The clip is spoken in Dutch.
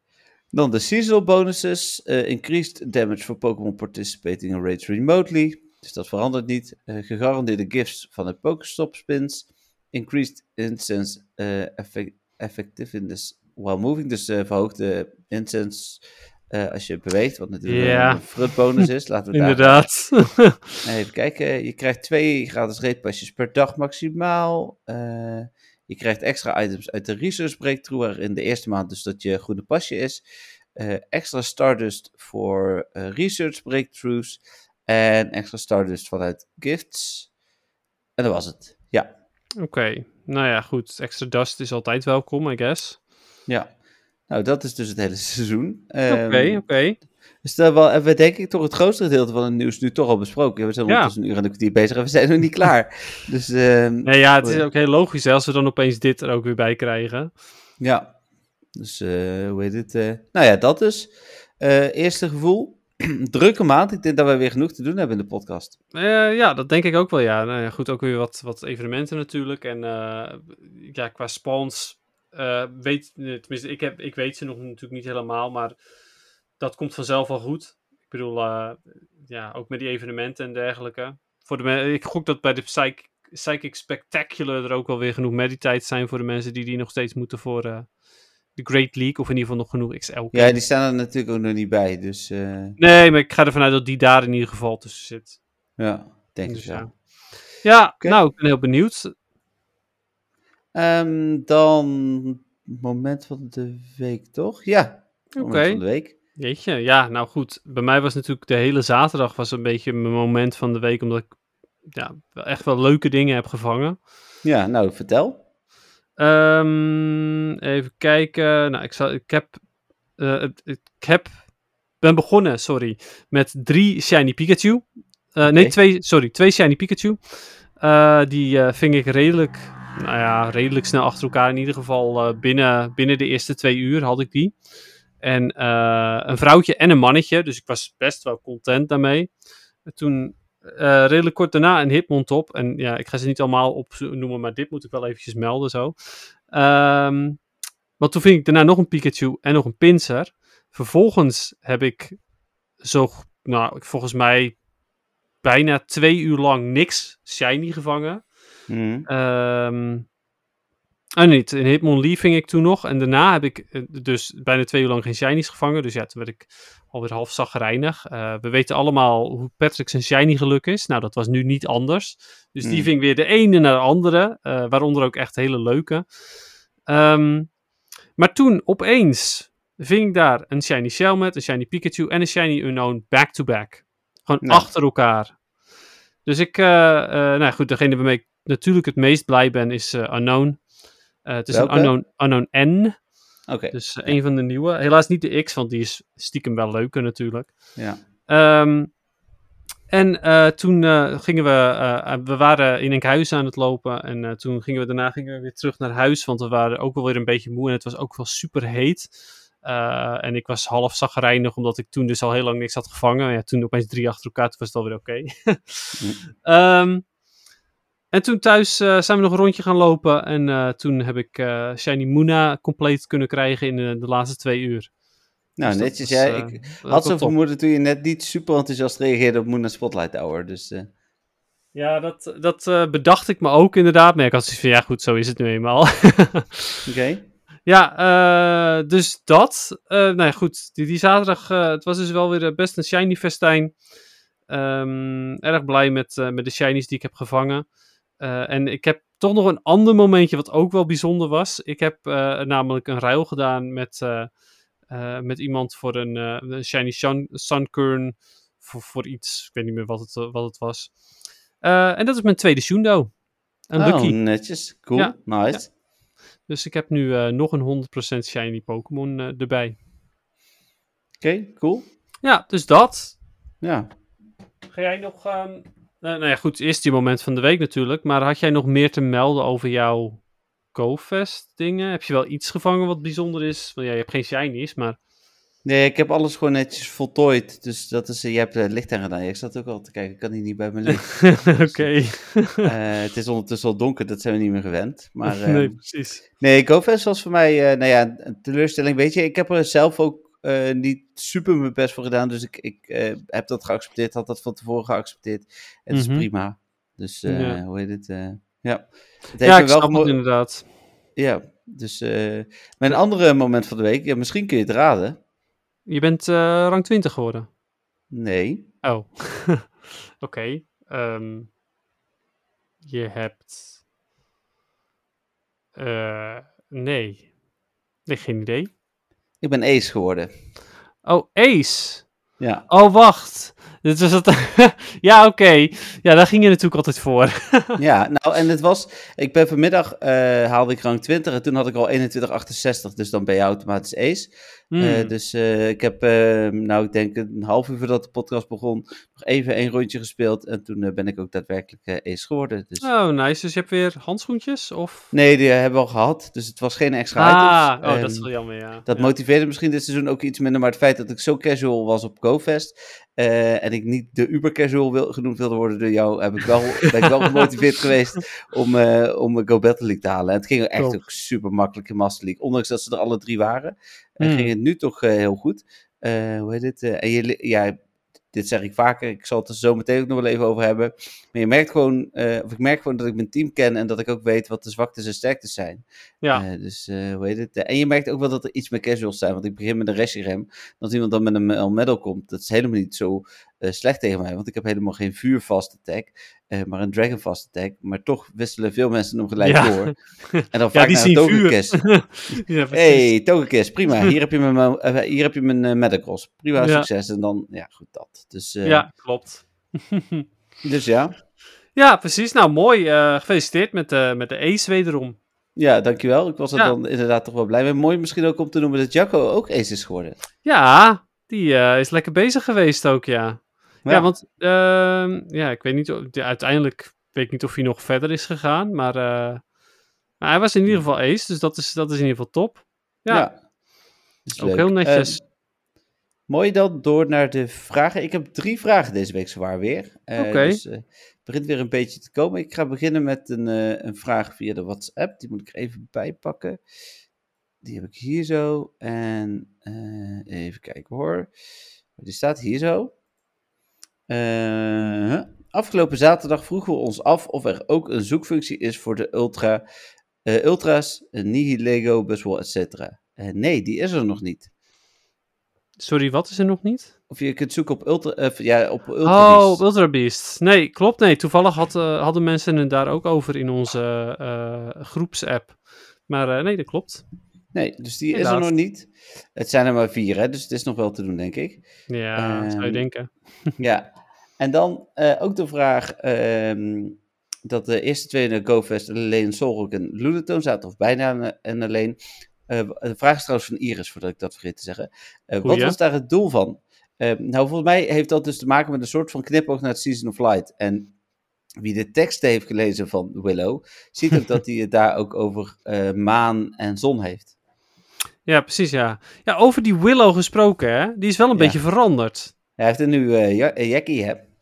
Dan de seasonal bonuses. eh, increased damage for Pokémon participating in raids remotely. Dus dat verandert niet. Eh, gegarandeerde gifts van de Pokestop spins. Increased incense effect, effectiveness while moving. Dus verhoogde incense eh, als je beweegt. Wat natuurlijk Ja. een frut bonus is. Laten we daar Inderdaad. Even kijken. Je krijgt twee gratis raidpasjes per dag maximaal. Eh, je krijgt extra items uit de Research Breakthrough, waarin de eerste maand dus dat je groene pasje is. Eh, extra Stardust voor Research Breakthroughs. En extra Stardust vanuit Gifts. En dat was het. Ja, Oké. Nou ja, goed. Extra dust is altijd welkom, I guess. ja. Nou, dat is dus het hele seizoen. Oké, Ehm, oké. Dus dat wel, hebben we denk ik toch het grootste gedeelte van het nieuws nu toch al besproken. We zijn Ja. ondertussen een uur en een kwartier bezig en we zijn nog niet klaar. Dus ehm, Nee, ja, het is ook heel logisch hè, als we dan opeens dit er ook weer bij krijgen. Ja, dus eh, hoe heet het? eh, nou ja, dat dus. Eh, eerste gevoel. Drukke maand. Ik denk dat we weer genoeg te doen hebben in de podcast. Eh, ja, dat denk ik ook wel, ja. Nou ja, goed, ook weer wat, wat evenementen natuurlijk. En eh, ja, qua spawns, eh, weet, tenminste, ik, heb, ik weet ze nog natuurlijk niet helemaal, maar dat komt vanzelf wel goed. Ik bedoel, eh, ja, ook met die evenementen en dergelijke. Voor de ik gok dat bij de Psych Psychic Spectacular er ook wel weer genoeg meditijd zijn voor de mensen die die nog steeds moeten voor eh, de Great League, of in ieder geval nog genoeg XL. Ja, die staan er natuurlijk ook nog niet bij. Dus eh, Nee, maar ik ga ervan uit dat die daar in ieder geval tussen zit. ja, denk ik Dus zo. ja. Nou, ik ben heel benieuwd. Ehm, dan moment van de week, toch? Ja, moment Oké. van de week. Jeetje, ja, nou goed. Bij mij was natuurlijk de hele zaterdag was een beetje mijn moment van de week, omdat ik ja, echt wel leuke dingen heb gevangen. Ja, nou, vertel. Ehm, even kijken. Nou, ik, zal, ik heb, eh, ik heb, ben begonnen, sorry, met drie Shiny Pikachu. Eh, Nee, twee, sorry, twee Shiny Pikachu. Eh, die ving ik redelijk, nou ja, redelijk snel achter elkaar. In ieder geval eh, binnen, binnen de eerste twee uur had ik die. En eh, een vrouwtje en een mannetje, dus ik was best wel content daarmee. Toen eh, redelijk kort daarna een Hitmontop. En ja, ik ga ze niet allemaal opnoemen, maar dit moet ik wel eventjes melden zo. Ehm want toen ving ik daarna nog een Pikachu en nog een Pinsir. Vervolgens heb ik zo, nou, volgens mij bijna twee uur lang niks shiny gevangen. Mhm. Ehm oh, niet. In Hitmonlee ving ik toen nog. En daarna heb ik eh, dus bijna twee uur lang geen shinies gevangen. Dus ja, toen werd ik alweer half zagrijnig. Eh, we weten allemaal hoe Patrick zijn shiny geluk is. Nou, dat was nu niet anders. Dus die Hmm. ving weer de ene naar de andere. eh, waaronder ook echt hele leuke. Ehm, maar toen opeens ving ik daar een shiny Shelmet, een shiny Pikachu en een shiny Unknown back-to-back. Gewoon Nou. achter elkaar. Dus ik, nou goed, degene waarmee ik natuurlijk het meest blij ben is eh, Unknown. Eh, het is Welke? een Unknown, Unknown N, Oké, dus eh, een van de nieuwe. Helaas niet de X, want die is stiekem wel leuker natuurlijk. ja. Ehm, en toen gingen we, we waren in Enkhuizen aan het lopen en toen gingen we daarna gingen we weer terug naar huis, want we waren ook wel weer een beetje moe en het was ook wel super heet. En ik was half zagrijnig, omdat ik toen dus al heel lang niks had gevangen. Ja, toen opeens drie achter elkaar, toen was het alweer oké. Ehm, en toen thuis eh, zijn we nog een rondje gaan lopen en eh, toen heb ik eh, Shiny Moona compleet kunnen krijgen in de, de laatste twee uur. Nou, Dus netjes. was, Ja, ik had top. vermoeden toen je net niet super enthousiast reageerde op Moon Spotlight Hour. Dus Ja, dat, dat bedacht ik me ook inderdaad. Maar ik had zoiets van, ja goed, zo is het nu eenmaal. oké. Ja, dus dat. Nou ja, goed. Die, die zaterdag, het was dus wel weer best een shiny festijn. Ehm, erg blij met, met de shinies die ik heb gevangen. Eh, en ik heb toch nog een ander momentje wat ook wel bijzonder was. Ik heb eh, namelijk een ruil gedaan met, eh, eh, met iemand voor een, eh, een shiny sun, sunkern. Voor, voor iets, ik weet niet meer wat het, wat het was. Eh, en dat is mijn tweede Shundo. Een oh, Lucky. netjes. Cool. Ja, Nice. Dus ik heb nu eh, nog een 100% shiny Pokémon eh, erbij. Oké, cool. Ja, dus dat. Ja. Ga jij nog. ehm, nou, nou ja, goed, eerst die moment van de week natuurlijk. Maar had jij nog meer te melden over jouw GoFest dingen? Heb je wel iets gevangen wat bijzonder is? Want ja, je hebt geen shinies, maar. Nee, ik heb alles gewoon netjes voltooid. Dus dat is, eh, je hebt het licht aan gedaan. Ik zat ook al te kijken, ik kan hier niet bij mijn licht. Oké. Eh, het is ondertussen al donker, dat zijn we niet meer gewend. Maar eh, nee, precies. nee, GoFest was voor mij, eh, nou ja, een teleurstelling. Weet je, ik heb er zelf ook eh, niet super mijn best voor gedaan. Dus ik, ik eh, heb dat geaccepteerd, had dat van tevoren geaccepteerd. Het is Mhm. prima. Dus, eh, Ja. hoe heet het? ja. Het heeft Ja, ik wel snap het inderdaad. Ja, dus mijn andere moment van de week, ja, misschien kun je het raden. Je bent rang 20 geworden. Nee. Oh. Oké. ehm, je hebt. nee. Nee, geen idee. Ik ben ace geworden. Oh, Ace. Ja. Oh, wacht. Dit was het. ja, oké. Ja, daar ging je natuurlijk altijd voor. ja, nou en het was, ik ben vanmiddag, eh, haalde ik rang 20 en toen had ik al 2168, dus dan ben je automatisch ace. Hmm. Eh, dus eh, ik heb, nou ik denk een half uur voordat de podcast begon, even een rondje gespeeld en toen eh, ben ik ook daadwerkelijk eh, ace geworden. Dus... Oh, nice. Dus je hebt weer handschoentjes? Of... Nee, die hebben we al gehad, dus het was geen extra Ah, items. oh, dat is Ehm, wel jammer, ja. Dat ja. motiveerde misschien dit seizoen ook iets minder, maar het feit dat ik zo casual was op GoFest eh, en ik niet de uber casual wil, genoemd wilde worden door jou, heb ik wel, ben ik wel gemotiveerd geweest om, eh om Go Battle League te halen. En het ging echt Top. ook super makkelijk in Master League, ondanks dat ze er alle drie waren. En Hmm. ging het nu toch eh, heel goed. Eh, hoe heet het? Eh, en je, ja, dit zeg ik vaker, ik zal het er zo meteen ook nog wel even over hebben. Maar je merkt gewoon, eh, of ik merk gewoon dat ik mijn team ken en dat ik ook weet wat de zwaktes en sterktes zijn. Ja. Eh, dus eh, hoe heet het? En je merkt ook wel dat er iets meer casuals zijn. Want ik begin met een Reshiram. Als iemand dan met een El Medal komt, dat is helemaal niet zo slecht tegen mij. Want ik heb helemaal geen vuurvast attack, eh, maar een dragon fast attack. Maar toch wisselen veel mensen hem gelijk Ja. door. En dan Ja, vaak die naar. Togekiss. ja, hey, Togekiss, prima. Hier heb je mijn, eh, hier heb je mijn eh, Metagross. Prima, Ja. succes. En dan, ja, goed dat. Dus, eh, Ja, klopt. dus ja. Ja, precies. Nou, mooi. Eh, gefeliciteerd met de, met de ace wederom. Ja, dankjewel. Ik was er Ja. dan inderdaad toch wel blij mee. Mooi misschien ook om te noemen dat Jacco ook ace is geworden. Ja, die eh, is lekker bezig geweest ook, ja. Ja, want ehm, ja, ik weet niet, of- ja, uiteindelijk weet ik niet of hij nog verder is gegaan, maar, eh, maar hij was in ieder geval ace, dus dat is, dat is in ieder geval top. Ja, Dus ook leuk. heel netjes. Ehm, mooi dan door naar de vragen. Ik heb drie vragen deze week zwaar weer. Eh, Oké. Dus eh, het begint weer een beetje te komen. Ik ga beginnen met een, eh, een vraag via de WhatsApp. Die moet ik even bijpakken. Die heb ik hier zo. En eh, even kijken hoor. Die staat hier zo. Eh, afgelopen zaterdag vroegen we ons af of er ook een zoekfunctie is voor de Ultra, eh, Ultra's, eh, Nihilego, Buswell, etc. Nee, die is er nog niet. Sorry, wat is er nog niet? Of je kunt zoeken op Ultra, ja, op Ultra Oh, Beast. Ultra Beast. Nee, klopt. Nee, toevallig had, hadden mensen het daar ook over in onze groepsapp. Maar nee, dat klopt. Nee, dus die is er nog niet. Het zijn er maar vier, hè, dus het is nog wel te doen, denk ik. Ja, zou je denken. Ja, en dan eh, ook de vraag ehm, dat de eerste twee in de GoFest alleen Solrock en Lunatone zaten, of bijna en- en alleen. Eh, de vraag is trouwens van Iris, voordat ik dat vergeet te zeggen. Eh, wat was daar het doel van? Nou, volgens mij heeft dat dus te maken met een soort van knipoog naar het Season of Light. En wie de teksten heeft gelezen van Willow, ziet ook dat hij het daar ook over maan en zon heeft. Ja, precies, ja. Ja, over die Willow gesproken, hè. Die is wel een Ja. beetje veranderd. Hij heeft een ja- eh, jackie, hè?